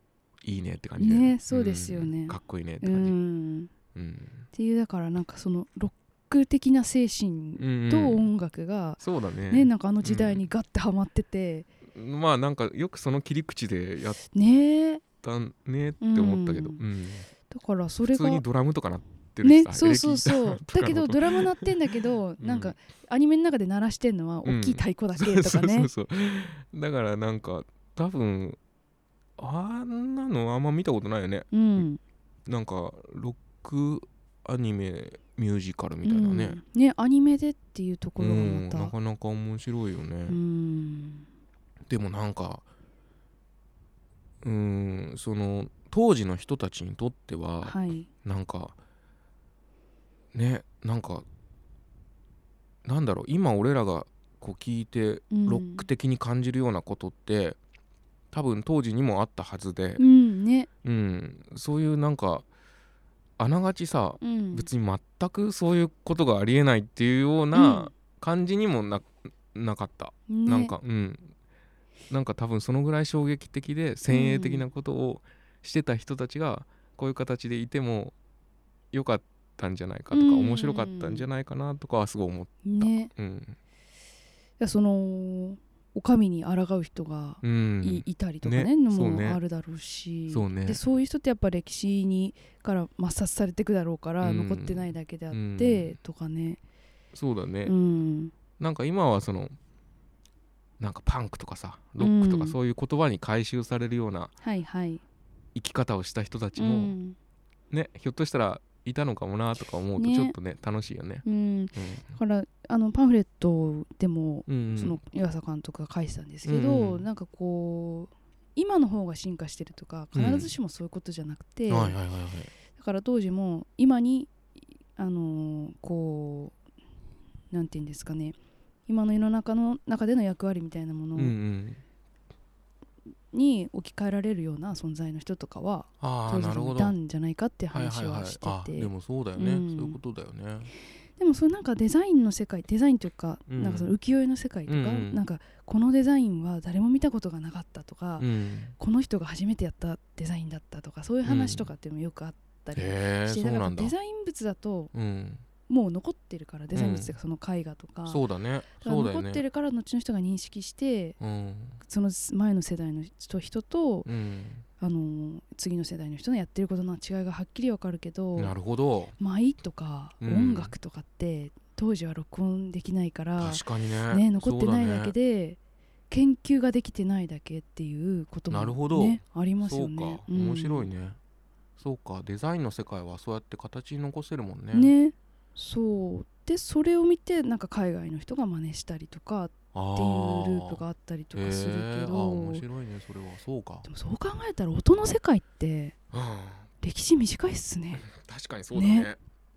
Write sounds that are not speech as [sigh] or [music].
いいねって感じだよねねそうですよねんかっこいいねってう感んじ、うんっていうだからなんかそのロック的な精神うんうんと音楽が、そうだねねなんかあの時代にガッてはまってて、まあなんかよくその切り口でやっねたねって思ったけど、うんうんだからそれ普通がにドラムとかなってるしねさ、そうそうそエレうキギターとかだ [laughs] けどドラム鳴ってんだけど、うんなんかアニメの中で鳴らしてんのは大きい太鼓だけとかね、そうそうそうだからなんか多分あんなのあんま見たことないよねうん、なんかロックアニメミュージカルみたいなね、うんねアニメでっていうところがうんまなたかなか面白いよね、うんでもなんかうーんその当時の人たちにとっては、はいなんかねなんかなんだろう今俺らがこう聞いてうんロック的に感じるようなことって、多分当時にもあったはずでう、んねうん、そういうなんかあながちさうん別に全くそういうことがありえないっていうよううなん感じにもななかった、ねなんかうんなんか多分そのぐらい衝撃的で先鋭的なことをしてた人たちがこういう形でいても良かったんじゃないかとか、うん面白かったんじゃないかなとかはすごい思っねいた。うんやそのお上に抗う人がうい,、ん、いたりとかねねのそうもねあるだろうしそうねでそういう人ってやっぱ歴史にから抹殺されていくだろうから、うん残ってないだけであって、うんとかね、そうだね、うん、なんか今はそのなんかパンクとかさロックとうかんそういう言葉に回収されるようなはいはい、生き方をした人たちうも、んねひょっとしたらいたのかもなとか思うとねちょっとね楽しいよね。うん、だうんからあのパンフレットでも、うんうんその岩佐監督が書いてたんですけど、うんなんかこう今の方が進化してるとか必ずしもそういうことじゃなくて、はいはいはいはいだから当時も今にあのーこうなんて言うんですかね今の世の中の中での役割みたいなもうんうのんに置き換えられるような存在の人とかはああ当時なるもほいど。たはいんじゃないかってはい話ははいしてあてでもそうだよね、うんそういうことだよね。でもそのなんかデザインの世界デザインというかうんなんかその浮世絵の世界とかうんうんなんかこのデザインは誰も見たことがなかったとかうん、この人が初めてやったデザインだったとかそういう話とかっていうのもよくあったりへえしてそうだかならんだデ。ザイン物だとうん、もう残ってるからデザイン物っていうかその絵画とかそうだねだからそうだよ残ってね。るから後の人が認識してうんその前の世代の人人と、うん、あのー次の世代の人のやってることの違いがはっきりわかるけどなるほど舞とかうん音楽とかって当時は録音できないから、確かにねね、残ってないそうだけで、研究ができてないだけっていうことも、ね、なるほどありますそようね。か、うん面白いねそうかデザインの世界はそうやって形に残せるもんねねそうでそれを見てなんか海外の人が真似したりとかってあーいうループがあったりとかするへけーあーど、面白いねそれはそうかでもそう考えたら音の世界ってうん歴史短いっすね。確かにそうだねね